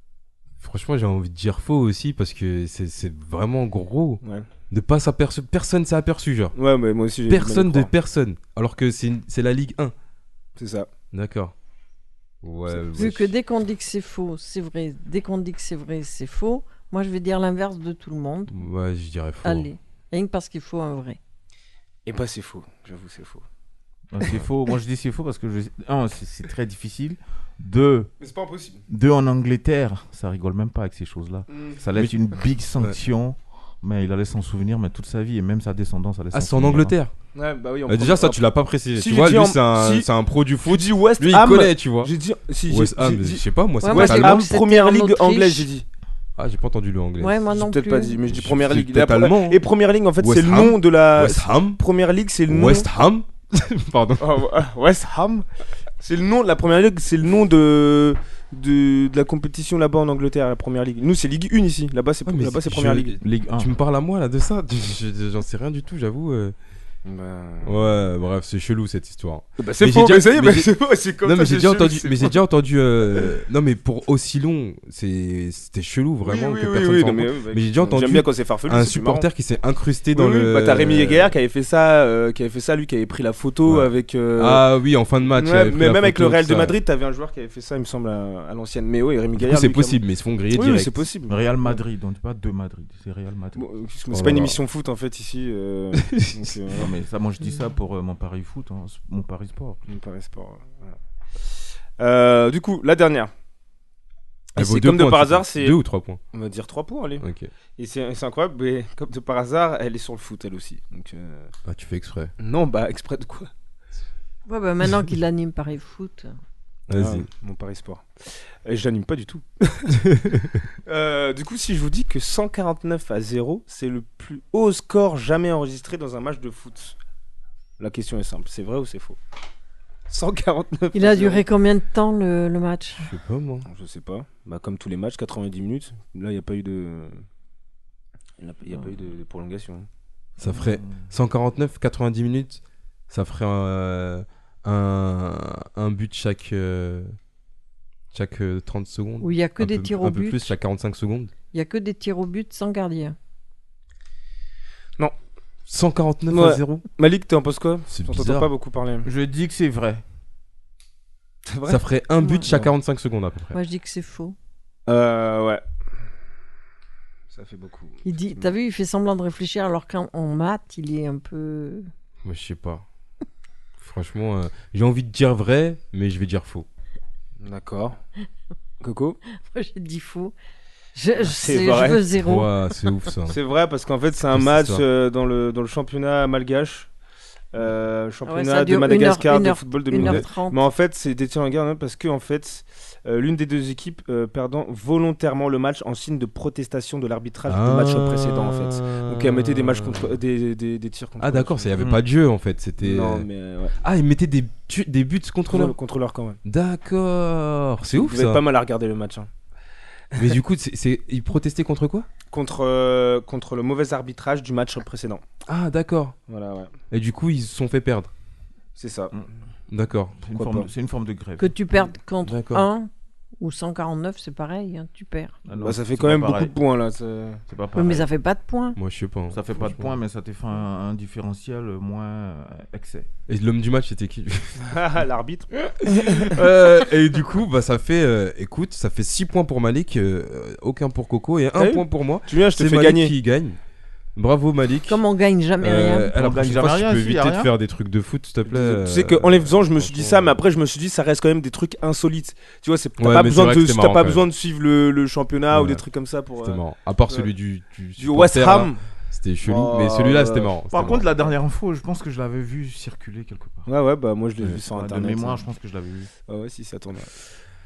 Franchement, j'ai envie de dire faux aussi parce que c'est- c'est vraiment gros. Ouais. De pas s'aperçu, personne s'est aperçu, genre. Ouais, mais moi aussi, j'ai du mal à Personne y de croire. personne. Alors que c'est une- c'est la Ligue 1. C'est ça. D'accord. Ouais, Vu ouais. que dès qu'on dit que c'est faux, c'est vrai. Dès qu'on dit que c'est vrai, c'est faux. Moi, je vais dire l'inverse de tout le monde. Ouais, je dirais faux. Allez, rien que parce qu'il faut un vrai. Et bah, c'est faux. J'avoue, c'est faux. Ah, c'est faux. Moi, je dis c'est faux parce que je... un, c'est- c'est très difficile. Deux. Mais c'est pas impossible. Deux en Angleterre, ça rigole même pas avec ces choses-là. Mm. Ça allait être Mais- une big sanction. Mais il allait s'en souvenir, mais toute sa vie et même sa descendance allait Ah, s'en c'est en souvenir, hein. Angleterre. Ouais, bah oui, en Euh, déjà, premier- ça, tu l'as pas précisé. Si, tu j'ai vois, dit lui, en- c'est un, si. c'est un pro du foot. J'ai dit West Lui, Ham. il connaît, tu vois. J'ai dit- si, j'ai- West Ham, j'ai- je sais pas, moi, Ouais, c'est West totalement- Ham, première ligue anglaise, j'ai dit. Ah, j'ai pas entendu le anglais. Ouais, moi non J'ai peut-être plus. pas dit, mais je dis première C'est ligue. peut-être La- allemand. hein. Et première ligue, en fait, West c'est le Ham. nom de la. West Ham. Première ligue, c'est le nom. West Ham Pardon. Oh, ouais, West Ham. C'est le nom de la première ligue, c'est le nom de. De, de la compétition là-bas en Angleterre, la première ligue. Nous, c'est Ligue 1 ici. Là-bas, c'est Ah, mais là-bas, c'est je- première ligue. Tu me parles à moi là de ça Je- je- J'en sais rien du tout, j'avoue. euh. Ouais, bref, c'est chelou cette histoire. Bah, c'est Mais faux, j'ai déjà- mais ça y est, bah, j'ai- c'est faux, c'est comme Non, ça, mais j'ai c'est déjà chelou, entendu. c'est Mais j'ai faux. déjà entendu. euh, Non, mais pour aussi long, c'est- c'était chelou vraiment. oui, que oui, personne oui, s'en non, mais rende oui, compte. bah, j'ai déjà j'aime entendu. bien quand c'est farfelu, Un c'est plus supporter marrant. qui s'est incrusté dans Oui, oui, le. bah, t'as Rémi Yeguer qui avait fait ça, euh, qui avait fait ça, lui qui avait pris la photo Ouais. avec. euh, Ah oui, en fin de match, il Ouais, avait mais pris même la avec photo, le Real tout de ça. Madrid, t'avais un joueur qui avait fait ça, il me semble, à, à l'ancienne. Mais oui, Rémi Du coup, Gaillard. c'est lui, quand possible, même. mais ils se font griller Oui, oui, direct. c'est possible. Real Madrid, on dit pas de Madrid, c'est Real Madrid. Bon, excuse-moi, Oh c'est là pas une là. émission foot en fait ici. euh, donc, euh, Non, mais ça, moi je dis ça pour euh, mon Paris foot, hein, mon Paris sport. Mon Paris sport. Euh, du coup, la dernière. Elle Et vaut c'est Ah, deux comme de points, par tu hasard, dis. c'est. Deux ou trois points On va dire trois points, allez. Ok. Et c'est c'est incroyable, mais comme de par hasard, elle est sur le foot elle aussi. Donc, euh, Ah, tu fais exprès. Non, bah, exprès de quoi Ouais, bah, maintenant qu'il anime Paris Foot. Vas-y. Ah, mon Paris Sport. Et je l'anime pas du tout. Euh, du coup, si je vous dis que 149 à 0, c'est le plus haut score jamais enregistré dans un match de foot. La question est simple, c'est vrai ou c'est faux 149 Il a à 0. duré combien de temps le, le match Je sais pas moi. Je sais pas. Bah, comme tous les matchs, 90 minutes. Là, il n'y a pas eu de. Il n'y a, il y a pas eu de, de prolongation. Ça ferait Hmm. 149, 90 minutes. Ça ferait euh, un, un but chaque, euh, chaque euh, 30 secondes. Où il y a que Un des peu- tirs au Un peu but. plus, chaque 45 secondes. Il n'y a que des tirs au but sans gardien. 149 à Ouais. 0. Malik, t'en penses quoi C'est On t'entend bizarre. pas beaucoup parler. Je dis que c'est vrai. C'est vrai Ça ferait un but Ouais. chaque 45 secondes à peu près. Moi, je dis que c'est faux. Euh, ouais. Ça fait beaucoup. Il dit, Mm. t'as vu, il fait semblant de réfléchir alors qu'en en maths, il est un peu. Moi, je sais pas. Franchement, euh, j'ai envie de dire vrai, mais je vais dire faux. D'accord. Coco Moi, j'ai dit faux. Je, Ah, je, C'est sais, vrai. je veux zéro. Ouah, c'est ouf ça. C'est vrai parce qu'en fait c'est un Triste match histoire. euh, dans, le, dans le championnat malgache, euh, Ouais, championnat ça de dure une Madagascar heure- une de heure- football de une heure mineurs. trente. Mais en fait c'est des tirs en guerre parce que en fait euh, l'une des deux équipes euh, perdant volontairement le match en signe de protestation de l'arbitrage du match Ah. précédent en fait. Donc elle mettait des matchs contre des, des, des tirs contre. Ah d'accord, il n'y avait Mm. pas de jeu en fait, c'était... Non mais euh, ouais. Ah, ils mettaient des, tu- des buts contre Contre, leur... contre leur camp. Ouais. D'accord, c'est Vous ouf avez ça. pas mal à regarder le match. hein. Mais du coup, c'est- c'est ils protestaient contre quoi Contre euh, contre le mauvais arbitrage du match précédent. Ah d'accord. Voilà ouais. Et du coup, ils se sont fait perdre. C'est ça. D'accord. C'est une, Pourquoi forme- pas. c'est une forme de grève. Que tu perdes contre D'accord. 1 ou 149, c'est pareil, hein, tu perds. Ah non, Bah, ça fait c'est quand pas même pareil. beaucoup de points là. c'est- C'est pas Oui, mais pareil. ça fait pas de points. Moi, je sais pas. hein. Ça fait pas de Franchement. points, mais ça te fait un, un différentiel euh, moins euh, excès. Et l'homme du match, c'était qui Ah, L'arbitre. Euh, Et du coup, bah ça fait... euh, écoute, ça fait 6 points pour Malik, euh, aucun pour Coco et 1 Eh oui. point pour moi. Tu viens, je te C'est fais Malik gagner. qui gagne. Bravo Malik. Comme on gagne jamais rien. Euh, à la On gagne prochaine fois, jamais si rien, tu peux si, y a éviter de rien. faire des trucs de foot, s'il te plaît. Tu sais euh, qu'en les faisant, je me suis dit ça, franchement, mais après, je me suis dit, ça reste quand même des trucs insolites. Tu vois, c'est t'as Ouais, pas, mais c'est besoin vrai de, que c'était t'as marrant, pas quand besoin de suivre le, le championnat ou Ouais. des trucs comme ça pour. C'était euh, marrant. À part ouais. celui du, du, Du West supporter, là, Ham. C'était chelou, Oh, mais celui-là, ouais. c'était marrant. Par c'était contre, la dernière info, je pense que je l'avais vu circuler quelque part. Ouais, ouais, bah moi, je l'ai Ouais, vu sur Ah, internet. De mémoire, je pense que je l'avais vu. Ouais, ouais, si, ça tourne.